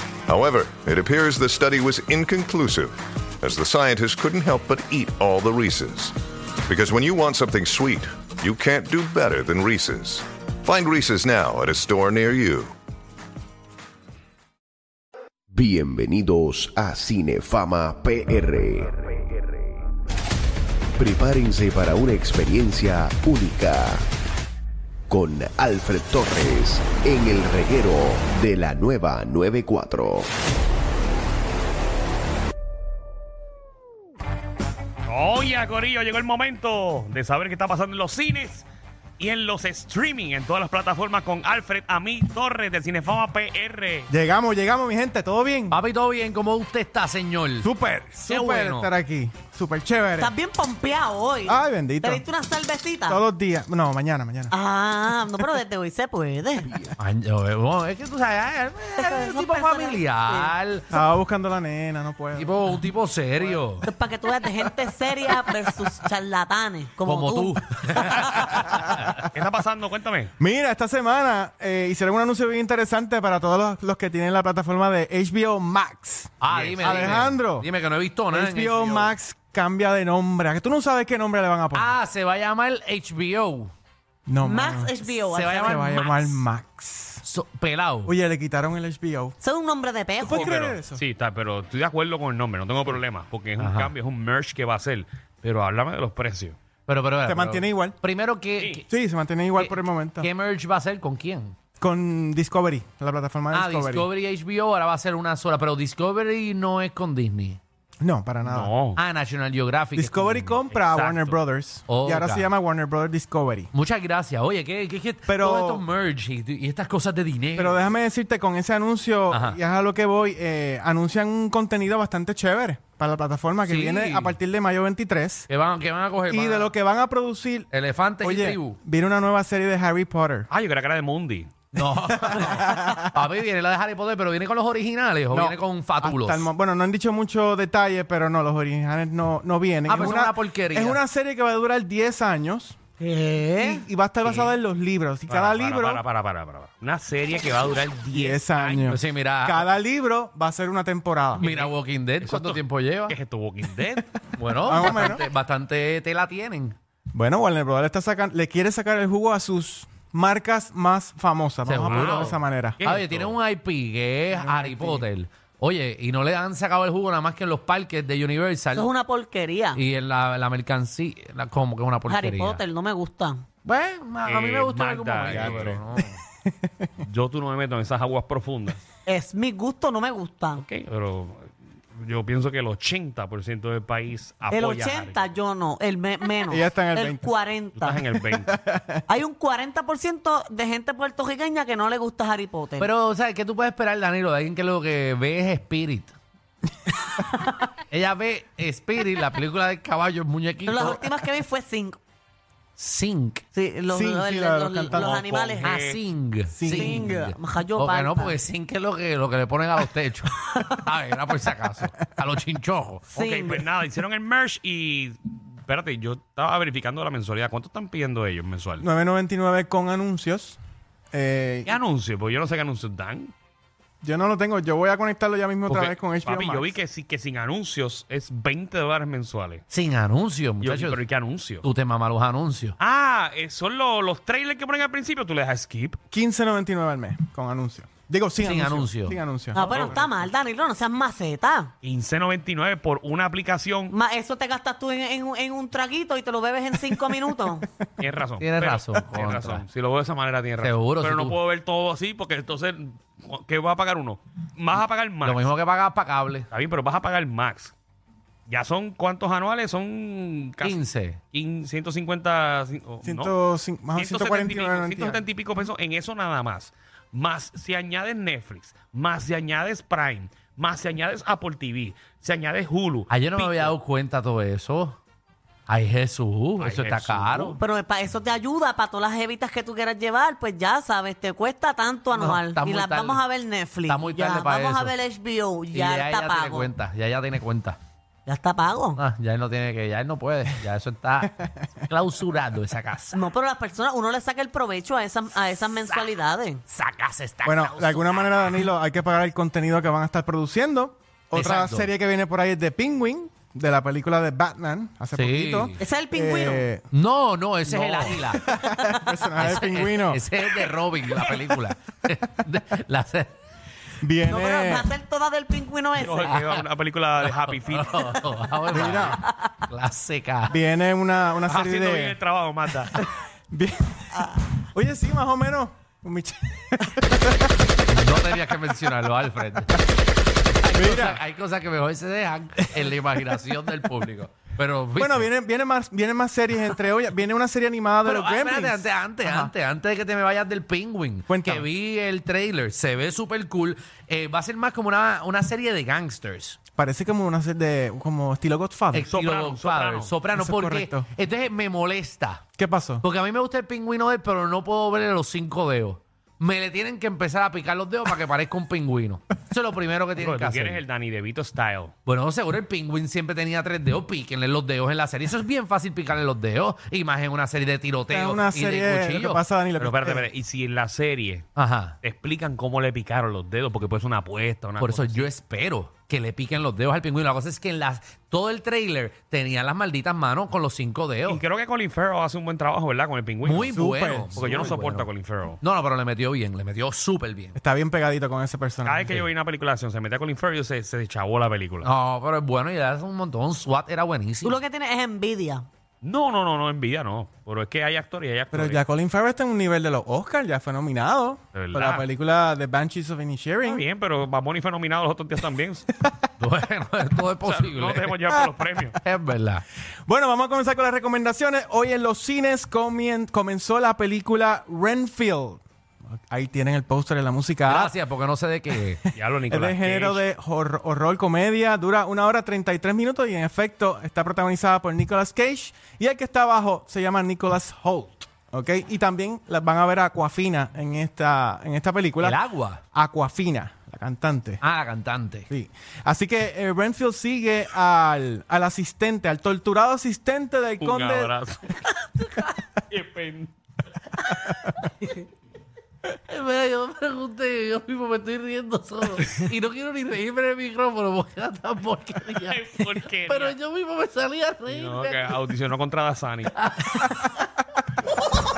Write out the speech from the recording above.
However, it appears the study was inconclusive, as the scientists couldn't help but eat all the Reese's. Because when you want something sweet, you can't do better than Reese's. Find Reese's now at a store near you. Bienvenidos a Cinefama PR. Prepárense para una experiencia única con Alfred Torres en el reguero de la nueva 94. Oye, Corillo, llegó el momento de saber qué está pasando en los cines y en los streaming, en todas las plataformas con Alfred Amí Torres de Cinefama PR. Llegamos, llegamos, mi gente, ¿todo bien? Papi, todo bien, ¿cómo usted está, señor? Súper, Ah, Qué súper bueno. estar aquí. Súper chévere. Estás bien pompeado hoy. Ay, bendito. ¿Te diste una cervecita? Todos los días. No, mañana, mañana. Ah, no, pero desde hoy se puede. Ay, no, eh, bueno, es que tú sabes, ay, ay, Esas es un tipo personas- familiar, Estaba buscando a la nena, no puedo. tipo, un tipo serio. Esto es para que tú veas de gente seria versus charlatanes, como, tú. ¿Qué está pasando? Cuéntame. Mira, esta semana eh, hicieron un anuncio bien interesante para todos los, los que tienen la plataforma de HBO Max. ah, dime, dime. Alejandro. Dime, que no he visto nada. en HBO, Max cambia de nombre. ¿A que tú no sabes qué nombre le van a poner? Ah, se va a llamar HBO. no, mano. Max HBO. Se va a Se va a llamar Max. Max. So- pelado. Oye, le quitaron el HBO. Son un nombre de pejo. puedes creer Pero- eso? Sí, está, pero estoy de acuerdo con el nombre, no tengo problema, porque es un Ajá. cambio, es un merge que va a hacer. Pero háblame de los precios. pero, pero, pero, se pero- mantiene igual. Primero, ¿qué, Sí. qué- Sí, se mantiene igual qué- por el momento. ¿Qué merge va a ser con quién? Con Discovery, la plataforma de Ah, Discovery HBO ahora va a ser una sola, pero Discovery no es con Disney. No, para nada. No. Ah, National Geographic. es con Discovery Disney. compra a Exacto. Warner Brothers. Oh, y ahora ok. se llama Warner Brothers Discovery. Muchas gracias. Oye, ¿qué, qué, qué Pero- todo esto merge y, y estas cosas de dinero? Pero déjame decirte, con ese anuncio, Eh. Ajá. y es a lo que voy, eh, anuncian un contenido bastante chévere para la plataforma que Sí. viene a partir de mayo 23. que van, que van a coger? Y Van de a- lo que van a producir, Elefantes y oye, tribu. viene una nueva serie de Harry Potter. Ah, yo creía que era de Mundi. No. Papi, viene la de Harry Potter, pero viene con los originales o No, viene con fatulos. hasta el mo- bueno, no han dicho mucho detalle, pero no, los originales no, no vienen. Ah, pero es una porquería. Es una serie que va a durar 10 años y, y va a estar basada en los libros. Y Para, cada para, libro... Para, para, para, para, para. Una serie que va a durar 10 10 años. años. Sí, mira. Cada libro va a ser una temporada. Mira Walking Dead, ¿cuánto tiempo lleva? ¿Qué es esto, Walking Dead? Bueno, Más o menos. bastante, bastante tela tienen. Bueno, Warner Brothers está sacan- le quiere sacar el jugo a sus marcas más famosas. Vamos Seguro. a ponerlo de esa manera. ¿Qué es Ah, Oye, esto? tienen un IP que es Harry Potter. Oye, y no le han sacado el jugo nada más que en los parques de Universal. Eso es una porquería. Y en la, la mercancía, la- como que es una porquería. Harry Potter no me gusta. Bueno, ah. a a mí Eh, me gusta en algún Magda, ya, momento, pero pero- no. Yo tú no me meto en esas aguas profundas. Es mi gusto, no me gusta. Ok, pero yo pienso que el 80% del país apoya El a Harry. 80 yo no, el me- menos. Ella está en el 20. 40. Tú estás en el 20. Hay un 40% de gente puertorriqueña que no le gusta Harry Potter. Pero, o sea, ¿qué tú puedes esperar, Danilo, de alguien que lo que ve es Spirit? Ella ve Spirit, la película del caballo, el muñequito. las últimas que vi fue Zinc. Zinc. Sí, los, Zinc, los- sí, los- la de los los- los cantantes. animales. Ojo, Ah, Zinc. Zinc. Maja, yo Ok, palpa. no, porque Zinc es lo que, lo que le ponen a los techos. a ver, era por si acaso. A los chinchojos. Zinc. Ok, pues nada, hicieron el merch y... Espérate, yo estaba verificando la mensualidad. ¿Cuánto están pidiendo ellos mensual? 9.99 con anuncios. Eh, ¿Qué anuncio? Porque yo no sé qué anuncios dan. yo no lo tengo. Yo voy a conectarlo ya mismo otra Porque, vez con HBO papi, Max. yo vi que, sí- que sin anuncios es 20 dólares mensuales. Sin anuncios, Yo, muchachos. pero ¿y qué anuncio? Tú te mamas los anuncios. Ah, eh, son lo- los trailers que ponen al principio. Tú le das skip. 15.99 al mes con anuncios. Digo, sin, Sin anuncios. anuncio. Ah, Sin anuncios. No, pero está mal, Danilo, no seas maceta. 15.99 por una aplicación. Ma- Eso te gastas tú en, en un- en un traguito y te lo bebes en cinco minutos. Tienes razón. Tienes Pero- razón, Tienes contra. razón. Si lo veo de esa manera, tienes razón. Seguro, Pero si no tú- puedo ver todo así porque entonces, ¿qué vas a pagar uno? Vas a pagar Max. Lo mismo que pagas para cable. Está bien, pero vas a pagar Max. ¿Ya son cuántos anuales? Son casi 15. 15, 150. cin- o- no, 105, más 170 y pico, 149.99. 170 y pico pesos en eso nada más. Más si añades Netflix, más si añades Prime, más si añades Apple TV, si añades Hulu. Ayer no me Pico. había dado cuenta de todo eso. Ay, Jesús, Ay, eso está Jesús. caro. Pero eh, pa- eso te ayuda para todas las evitas que tú quieras llevar, pues ya sabes, te cuesta tanto anual. está y muy las tarde. vamos a ver Netflix. Está muy ya, tarde para Vamos eso. a ver HBO, Y ya está ella tiene pago. cuenta, ya ella tiene cuenta. Ya está pago. Ah, ya él no tiene que, ya él no puede, ya eso está clausurado esa casa. No, pero las personas, uno le saca el provecho a esas, a esas mensualidades. Esa casa está Bueno, de clausurada. alguna manera, Danilo, hay que pagar el contenido que van a estar produciendo. Otra Exacto. serie que viene por ahí es The Penguin, de la película de Batman, hace Sí. poquito. Ese es el pingüino. Eh, No, no, ese No. es el águila. el personaje del pingüino. Ese es el de Robin, la película. De- la se- Viene. no, pero va a ser toda del pingüino ese. Yo creo que es una película de Happy Feet. No, ahora, Mira. Clásica. Viene una, una serie Haciendo bien el de. trabajo, Mata. Bien- Oye, sí, más o menos. Mich- No tenías que mencionarlo, Alfred. Hay, cosas, hay cosas que mejor se dejan en la imaginación del público. Pero, ¿viste? Bueno, viene, viene, más, viene más series entre hoy. Viene una serie animada de Pero, los ah, espérate, Gremlins. antes, antes, Ajá. antes, antes de que te me vayas del Penguin, Cuéntame. que vi el trailer, se ve súper cool. Eh, va a ser más como una, una serie de gangsters. Parece como una serie de. como estilo Godfather. Estilo Soprano, Godfather, Soprano. soprano, Eso es porque correcto. entonces me molesta. ¿Qué pasó? Porque a mí me gusta el pingüino de él, pero no puedo verle los cinco dedos. Me le tienen que empezar a picar los dedos para que parezca un pingüino. Eso es lo primero que tienen Tú que hacer. quieres el Danny DeVito style. Bueno, seguro el pingüín siempre tenía tres dedos. Píquenle los dedos en la serie. Eso es bien fácil picarle los dedos. Y más en una serie de tiroteos Es una y serie. de lo que cuchillos. pasa, eh, Danilo? Pero que- espérate, espérate. Y si en la serie Ajá. te explican cómo le picaron los dedos, porque puede ser una apuesta, una Por eso cosa. yo espero que le piquen los dedos al pingüino. La cosa es que en las, todo el trailer tenía las malditas manos con los cinco dedos. Y creo que Colin Farrell hace un buen trabajo, ¿verdad? Con el pingüino. Muy Súper. bueno. Porque yo no Muy soporto a bueno. Colin Farrell. No, no, pero le metió bien. Le metió súper bien. Está bien pegadito con ese Cada personaje. vez que yo vi una película de acción, se metía Colin Farrell, se, se chavó la película. No, pero es bueno y le hace un montón. SWAT era Tú buenísimo. lo que tienes es envidia. No, no, no, no, envidia no. Pero es que hay actores y hay Pero actores. ya Colin Farrell está en un nivel de los Oscars, ya fue nominado De verdad. Ah, por la película The Banshees of Está Inisherin. bien, pero Baboni fue nominado los otros días también. Bueno, todo es O sea, posible. no nos dejemos llevar por los premios. Es verdad. Bueno, vamos a comenzar con las recomendaciones. Hoy en los cines comien- comenzó la película Renfield. Ahí tienen el póster de la música. Gracias, porque no sé de qué. Ah. Ya lo Es Nicolás. de género Cage. de horror, horror, comedia, dura una hora 33 minutos y en efecto está protagonizada por Nicolas Cage y el que está abajo se llama Nicolas Holt. ¿ok? Y también las van a ver a Aquafina en esta, en esta película. ¿El agua? Aquafina, la cantante. Ah, la cantante. Sí. Así que eh, Renfield sigue al, al asistente, al torturado asistente del Un conde. abrazo. Qué pena. Mira, yo me pregunté, yo mismo me estoy riendo solo. Y no quiero ni reírme en el micrófono porque era tan porquería. Qué porquería. Pero yo mismo me salía a reír. No, que audicionó contra Dasani.